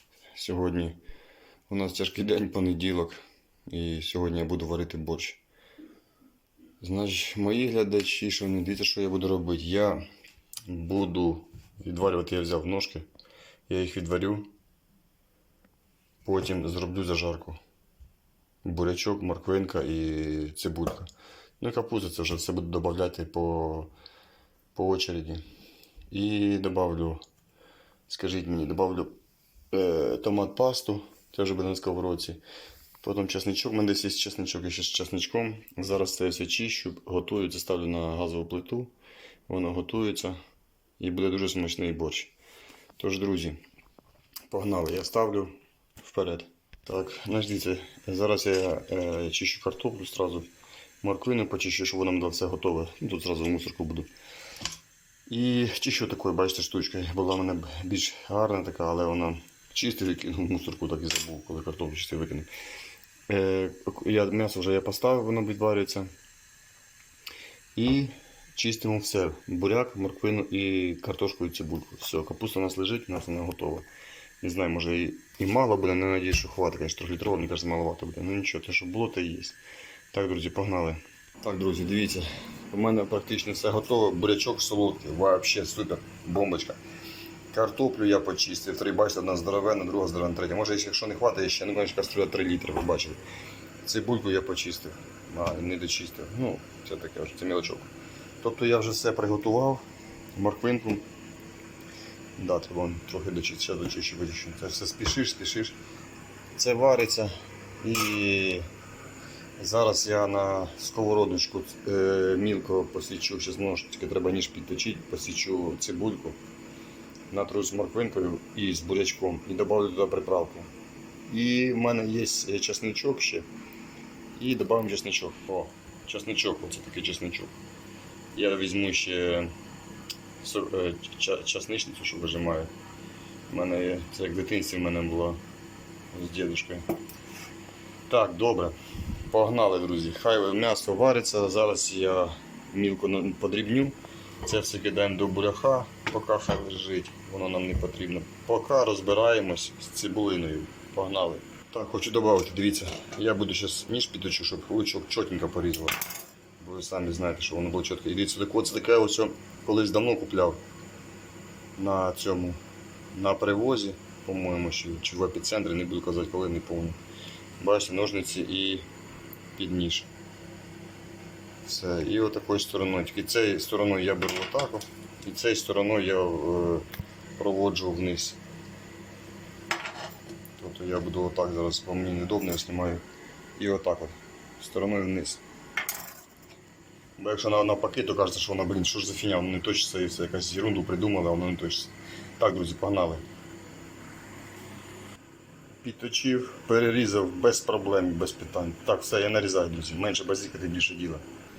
Сьогодні у нас тяжкий день, понеділок, і сьогодні я буду варити борщ. Значить, мої глядачі, що не дивіться, що я буду робити. Я буду відварювати, я взяв ножки, я їх відварю. Потім зроблю зажарку. Бурячок, морквинка і цибулька. Ну і капуста це вже все буду додавати по, по очереді. І добавлю Скажіть мені, добавлю е, томат пасту, вже буде на сковородці. Потім чесничок, у мене десь є чесничок і ще з чесничком. Зараз це все чищу, готую, це ставлю на газову плиту. Воно готується і буде дуже смачний борщ. Тож, друзі, погнали, я ставлю вперед. Так, значить, дивіться, зараз я е, чищу картоплю зразу. Морквину почищу, щоб буде все готове. Ну, Тут зразу в мусорку буду. І чищу такою, бачите, штучкою. Була в мене більш гарна така, але вона чистив і кинув мусорку, так і забув, коли картоплю чистив викинув. Е, я, м'ясо вже я поставив, воно відварюється. І чистимо все. Буряк, морквину і картошку і цибульку. Все, капуста у нас лежить, у нас вона готова. Не знаю, може і, і мало буде, не надіюсь, що хватить, конечно, трьохлітрово, мені кажется, маловато буде. Ну нічого, те, що було, те і є. Так, друзі, погнали. Так, друзі, дивіться. У мене практично все готове. Бурячок солодкий, вообще супер, бомбочка. Картоплю я почистив. Три, бачите, одна здоровенна, друга здоровенна, третя. Може, якщо не хватить, ще ну, конечно, кастрюля 3 літри, ви бачили. Цибульку я почистив, а, не дочистив. Ну, це таке це мілочок. Тобто я вже все приготував. Морквинку. Да, треба трохи дочистити, ще дочищу, вичищу. Це все спішиш, спішиш. Це вариться і Зараз я на сковородочку е, мілко посічу, ще таки треба ніж підточити, посічу цибульку, натру з морквинкою і з бурячком і додавлю туди приправку. І в мене є чесничок ще. І додамо чесничок. О, чесничок, оце такий чесничок. Я візьму ще е, часничницю, що вижимаю. У мене є, це як в дитинстві в мене було з дідушкою. Так, добре. Погнали, друзі. Хай м'ясо вариться. Зараз я мілко подрібню. Це все кидаємо до буряха, поки хай лежить, воно нам не потрібно. Поки розбираємось з цибулиною. Погнали. Так, хочу додати, дивіться, я буду зараз ніж підточу, щоб лучок чотенько порізало. Бо ви самі знаєте, що воно було чітко. І дивіться, так це таке ось колись давно купляв на цьому, на привозі, по-моєму, чи, в епіцентрі, не буду казати, коли не пам'ятаю. Бачите, ножниці і під ніж. Все, і отакою стороною. Тільки цією стороною я беру отак, і цією стороною я е, проводжу вниз. Тобто я буду отак зараз, бо мені неудобно, я знімаю. І отак от, стороною вниз. Бо якщо на- навпаки, то кажеться, що вона, блін, що ж за фігня, воно не точиться і все, якась ерунду придумали, а воно не точиться. Так, друзі, погнали. Підточив, перерізав без проблем, без питань. Так, все, я нарізаю, друзі. Менше базікати, більше діла.